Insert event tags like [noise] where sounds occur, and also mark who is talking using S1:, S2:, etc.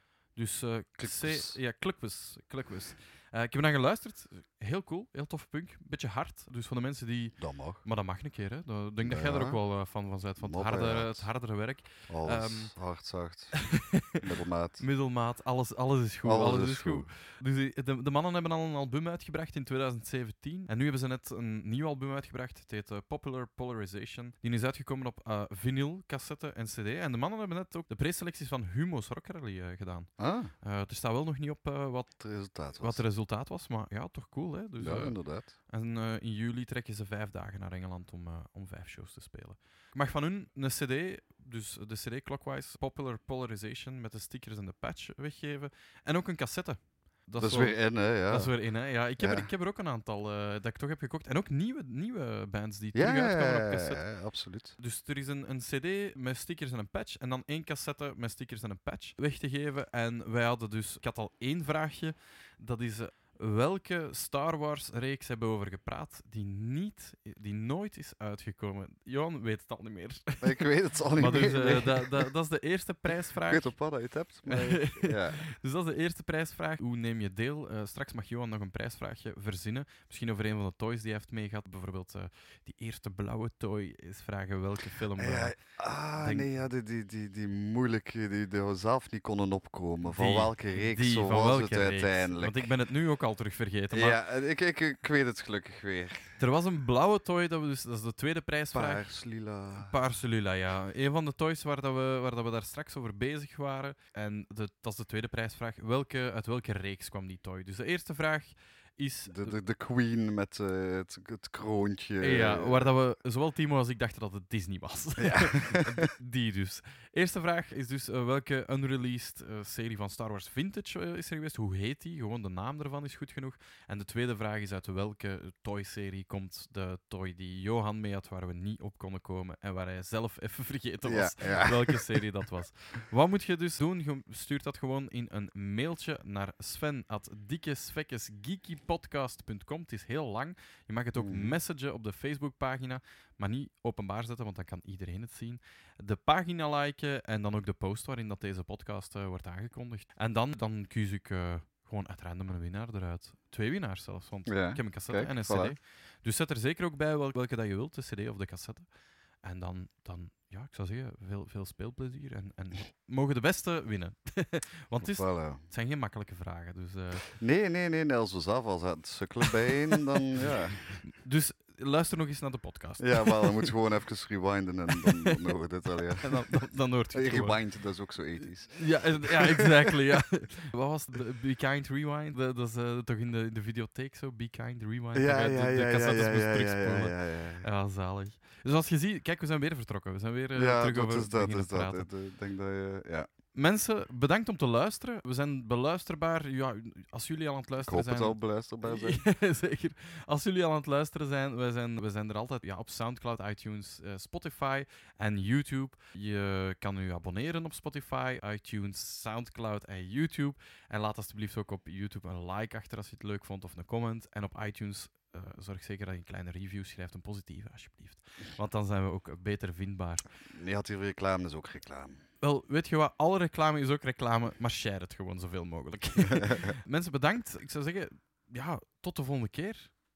S1: Dus eh
S2: Klukwes.
S1: C, ja, Klukwes, Klukwes. Eh, ik heb naar geluisterd. Heel cool, heel tof punk. Beetje hard. Dus van de mensen die.
S2: Dat mag.
S1: Maar dat mag een keer, hè? Dat- Ik denk dat jij
S2: Ja.
S1: er ook wel eh, fan van bent. Van het
S2: Mopper,
S1: hardere,
S2: ja.
S1: het hardere werk.
S2: Alles.
S1: Ehm.
S2: Hard,
S1: [laughs]
S2: zacht. Middelmaat.
S1: Middelmaat, alles, alles is goed. Alles, is goed. Dus die- de, de mannen hebben al een album uitgebracht in 2017. En nu hebben ze net een nieuw album uitgebracht. Het heet eh, Popular Polarization. Die is uitgekomen op eh, vinyl, cassette en CD. En de mannen hebben net ook de preselecties van Humo's Rock Rally eh, gedaan.
S2: Ah,
S1: Eh, er staat wel nog niet op eh, wat,
S2: het resultaat was.
S1: wat het resultaat was, maar ja, toch cool. Hè? Dus,
S2: ja,
S1: eh,
S2: inderdaad.
S1: en eh, in juli trekken ze vijf dagen naar Engeland om, eh, om vijf shows te spelen. Ik mag van hun een CD, dus de CD Clockwise Popular Polarization met de stickers en de patch weggeven. En ook een cassette.
S2: Dat, is
S1: wel-
S2: weer in, hè? Ja.
S1: dat is weer in, hè? Ja, ik heb, Er,
S2: Ja.
S1: ik heb er ook een aantal eh, dat ik toch heb gekocht. En ook nieuwe, nieuwe bands die
S2: ja,
S1: terug
S2: ja,
S1: uitkomen
S2: ja,
S1: op cassette.
S2: ja, absoluut.
S1: Dus er is een, een CD met stickers en een patch. En dan één cassette met stickers en een patch weg te geven. En wij hadden dus. Ik had al één vraagje. Dat is. eh, Welke Star Wars-reeks hebben we over gepraat die, niet, die nooit is uitgekomen? Johan weet het al niet
S2: [laughs]
S1: meer.
S2: Ik weet het al niet
S1: [laughs] maar dus,
S2: meer.
S1: eh,
S2: nee.
S1: dat- dat- dat is de eerste
S2: Ik
S1: prijsvraag.
S2: weet
S1: [laughs]
S2: op wat dat je het hebt, [laughs] maar... ja.
S1: Dus dat is de eerste prijsvraag. Hoe neem je deel? Eh, straks mag Johan nog een prijsvraagje verzinnen. Misschien over een van de toys die hij heeft meegehad. Bijvoorbeeld eh, die eerste blauwe toy is vragen welke film. eh,
S2: Ja, ah,
S1: denk-
S2: nee, ja, die, die, die, die moeilijke, die, die we zelf niet konden opkomen. Van
S1: Die-
S2: welke reeks
S1: die,
S2: zo
S1: van
S2: was
S1: welke
S2: het
S1: reeks?
S2: uiteindelijk?
S1: Want ik ben het nu ook al terug vergeten. Maar
S2: Ja, en ik, ik, ik weet het gelukkig weer.
S1: er was een blauwe toy, dat, we dus, dat is de tweede prijsvraag.
S2: Paars, lila...
S1: Paarse Lula, ja. Een van de toys waar, dat we, waar dat we daar straks over bezig waren. En de, dat is de tweede prijsvraag. Welke, uit welke reeks kwam die toy? Dus de eerste vraag is...
S2: De, de, de queen met eh, het, het kroontje.
S1: Ja, waar dat we, zowel Timo als ik dachten dat het Disney was.
S2: eh, [laughs] Ja.
S1: [laughs] Die dus. Eerste vraag is dus eh, welke unreleased eh, serie van Star Wars Vintage eh, is er geweest? Hoe heet die? Gewoon de naam ervan is goed genoeg. En de tweede vraag is uit welke Toy-serie komt de Toy die Johan mee had, waar we niet op konden komen en waar hij zelf even [laughs] vergeten was
S2: Ja, ja.
S1: [laughs]
S2: [laughs]
S1: welke serie dat was. Wat moet je dus doen? Je stuurt dat gewoon in een mailtje naar Sven at dikkesvekkesgeekypodcast.com. Het is heel lang. Je mag het ook
S2: Mhm.
S1: messagen op de Facebookpagina, maar niet openbaar zetten, want dan kan iedereen het zien. De pagina liken en dan ook de post waarin dat deze podcast eh, wordt aangekondigd. En dan, dan kies ik eh, gewoon uit random een winnaar eruit. Twee winnaars zelfs, want
S2: Ja,
S1: ik heb een cassette
S2: kijk,
S1: en een
S2: voilà.
S1: cd. Dus zet er zeker ook bij wel- welke dat je wilt, de cd of de cassette. En dan, dan ja, ik zou zeggen, veel, veel speelplezier. En, en mogen de beste winnen. [laughs] Want het, is,
S2: Voilà.
S1: het zijn geen makkelijke vragen. Dus, eh,
S2: Nee, nee, nee, nee. Als we zelf al zaten te sukkelen bijeen, dan ja.
S1: dus luister nog eens naar de podcast.
S2: Ja, wel, dan moet je
S1: [laughs]
S2: gewoon even rewinden en dan, dan horen we dit al, ja.
S1: En dan, dan, dan hoort je het gewoon.
S2: Rewind, dat is ook zo ethisch.
S1: Ja, en- ja, exactly. ja. [laughs] Wat was het? de Be Kind Rewind? De- dat is eh, toch in de, de videotheek zo? Be Kind Rewind. Dat je de, de cassettes moest terugspoelen. Ja, zalig. Dus als je ziet, kijk, we zijn weer vertrokken. We zijn weer eh,
S2: Ja,
S1: terug
S2: dat
S1: over
S2: is dat,
S1: beginnen
S2: is dat.
S1: praten.
S2: Ik eh, denk dat je... Ja,
S1: Mensen, bedankt om te luisteren. We zijn beluisterbaar. Ja, als jullie al aan het
S2: ik hoop
S1: luisteren
S2: het
S1: zijn.
S2: al beluisterbaar
S1: [laughs]
S2: zijn.
S1: Ja, Zeker. Als jullie al aan het luisteren zijn, wij zijn, wij zijn er altijd ja, op Soundcloud, iTunes, eh, Spotify en YouTube. Je kan u abonneren op Spotify, iTunes, Soundcloud en YouTube. En laat alsjeblieft ook op YouTube een like achter als je het leuk vond of een comment. En op iTunes eh, zorg zeker dat je een kleine review schrijft, een positieve alsjeblieft. Want dan zijn we ook beter vindbaar.
S2: Je had hier reclame, dus ook reclame.
S1: Wel, weet je wat? Alle reclame is ook reclame, maar share het gewoon zoveel mogelijk. Mensen, bedankt. Ik zou zeggen, ja, tot de volgende keer.